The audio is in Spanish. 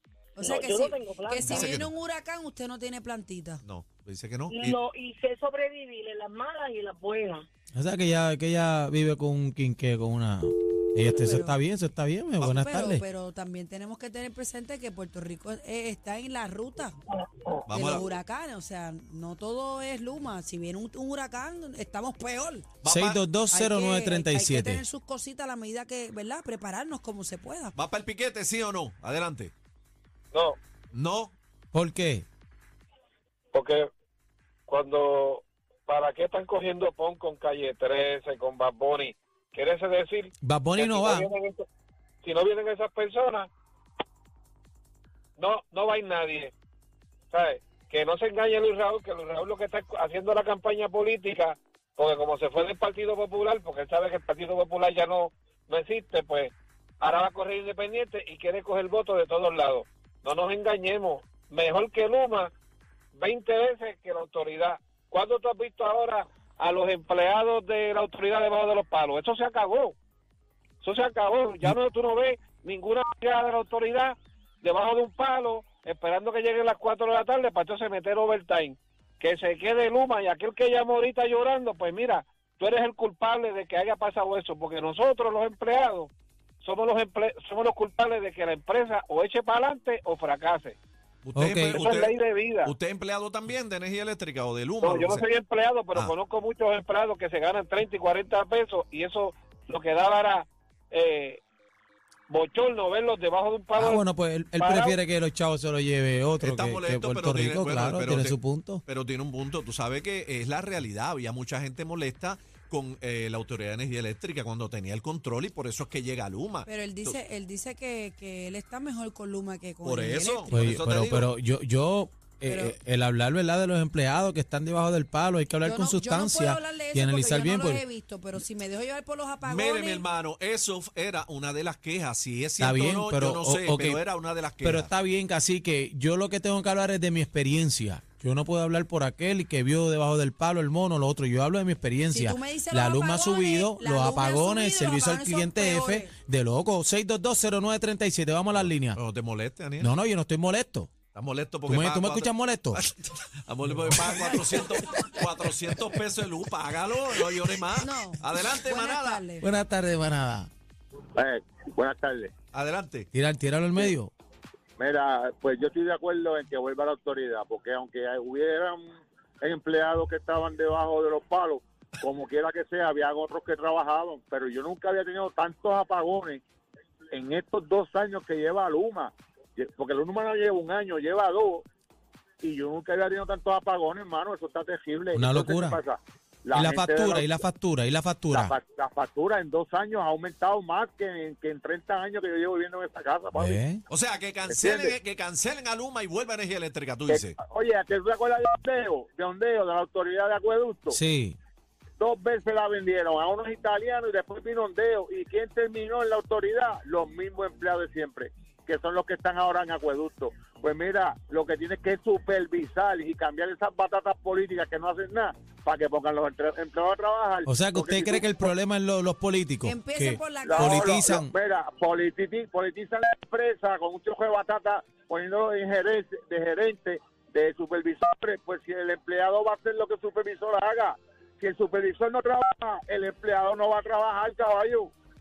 O sea No, que, yo si, no tengo planta. que si Dice que viene no. un huracán, usted no tiene plantita. No, dice que no. Y- No, y sé sobrevivir en las malas y en las buenas. O sea que ella, que ella vive con un quinqué, con una... Ella, este, eso está bien, eso está bien, buenas Ah, pero, tardes. pero también tenemos que tener presente que Puerto Rico eh, está en la ruta de vamos, a los la- huracanes. O sea, no todo es Luma. Si viene un, un huracán, estamos peor. va, pa- Hay que, hay que 6220937. tener sus cositas a la medida que, ¿verdad? Prepararnos como se pueda. va para el piquete, sí o no. Adelante. No, No. ¿Por qué? porque cuando ¿Para qué están cogiendo pon con Calle 13, con Bad Bunny? ¿Quiere eso decir? Bad Bunny que no si va. vienen esos- si no vienen esas personas, no no va a ir nadie. ¿Sabes? Que no se engañe Luis Raúl, que Luis Raúl lo que está haciendo la campaña política, porque como se fue del Partido Popular, porque él sabe que el Partido Popular ya no, no existe, pues ahora va a correr independiente y quiere coger votos de todos lados. No nos engañemos. Mejor que Luma, 20 veces que la autoridad. ¿Cuándo tú has visto ahora a los empleados de la autoridad debajo de los palos? Eso se acabó. Eso se acabó. Ya no, tú no ves ninguna brigada de la autoridad debajo de un palo esperando que lleguen las 4 de la tarde para entonces meter overtime. Que se quede Luma y aquel que llamó ahorita llorando, pues mira, tú eres el culpable de que haya pasado eso, porque nosotros los empleados somos los emple- somos los culpables de que la empresa o eche para adelante o fracase. Usted, Ok. emple- Eso es usted- ley de vida. usted es empleado también de energía eléctrica o de Luma. No, lo yo que no sea. soy empleado, pero Ah. conozco muchos empleados que se ganan 30 y 40 pesos y eso lo que daba era eh, bochorno verlos debajo de un palo. Ah, bueno, pues él, él Parado. prefiere que los chavos se lo lleve otro Está que, que molesto, Puerto pero tiene- Rico, bueno, claro, pero tiene te- su punto. Pero tiene un punto. Tú sabes que es la realidad. Había mucha gente molesta con eh, la Autoridad de Energía Eléctrica cuando tenía el control y por eso es que llega Luma. Pero él dice, él dice que, que él está mejor con Luma que con Por el eso. eléctrico. Por Oye, eso te Pues, pero, digo. pero yo, yo eh, Pero- eh, el hablar, ¿verdad? De los empleados que están debajo del palo, hay que hablar Yo con no- yo no puedo sustancia hablar de eso y analizar porque bien. pues, yo no porque- los he visto, pero si me dejo llevar por los apagones, Mire, mi hermano, eso f- era una de las quejas. Si es Está cierto bien, o no, pero, yo no o- sé, ok. pero era una de las quejas. Pero está bien, casi que yo lo que tengo que hablar es de mi experiencia. Yo no puedo hablar por aquel que vio debajo del palo el mono, lo otro. Yo hablo de mi experiencia. Si tú me dices la los luz me ha apagones, subido, los la luz me ha apagones, subido y los servicio al apagones son cliente F, peores. de loco. 6220937, vamos a las líneas. Pero no te moleste, Daniel. No, no, yo no estoy molesto. Estás molesto ¿Tú porque. me, paga tú me cuatro- escuchas molesto? Estás molesto porque paga 400, 400 pesos de luz. Págalo, no llores más. No. Adelante, buenas manada. tardes. Buenas tardes, manada. Eh, buenas tardes. Adelante. Tirar, tíralo al medio. Mira, pues yo estoy de acuerdo en que vuelva la autoridad, porque aunque hubieran empleados que estaban debajo de los palos, como quiera que sea, había otros que trabajaban, pero yo nunca había tenido tantos apagones en estos dos años que lleva Luma, Lle- porque Luma no lleva un año, lleva dos, y yo nunca había tenido tantos apagones, hermano, eso está terrible. Una Entonces, locura. ¿qué pasa? y la gente de factura, y la factura, y la factura. la, fa- la factura en dos años ha aumentado más que en, que en 30 años que yo llevo viviendo en esta casa, papi. ¿Eh? O sea, que cancelen, ¿Entiendes? que cancelen a Luma y vuelva a energía eléctrica, tú Que- dices. Eh, Oye, ¿a que tú te acuerdas de Ondeo? De Ondeo, de la autoridad de acueducto. Sí. Dos veces la vendieron a unos italianos y después vino Ondeo. ¿Y quién terminó en la autoridad? Los mismos empleados de siempre, que son los que están ahora en acueducto. Pues mira, lo que tienes que es supervisar y cambiar esas batatas políticas que no hacen nada para que pongan los entre- empleados a trabajar. O sea, que Porque usted si cree tú- que el problema es lo- los políticos. Que empiecen que por la No, casa. politizan. no, no, mira, polititi- politizan la empresa con un choque de batata poniéndolo de gerente, de gerente, de supervisores. Pues si el empleado va a hacer lo que el supervisor haga, si el supervisor no trabaja, el empleado no va a trabajar, caballo.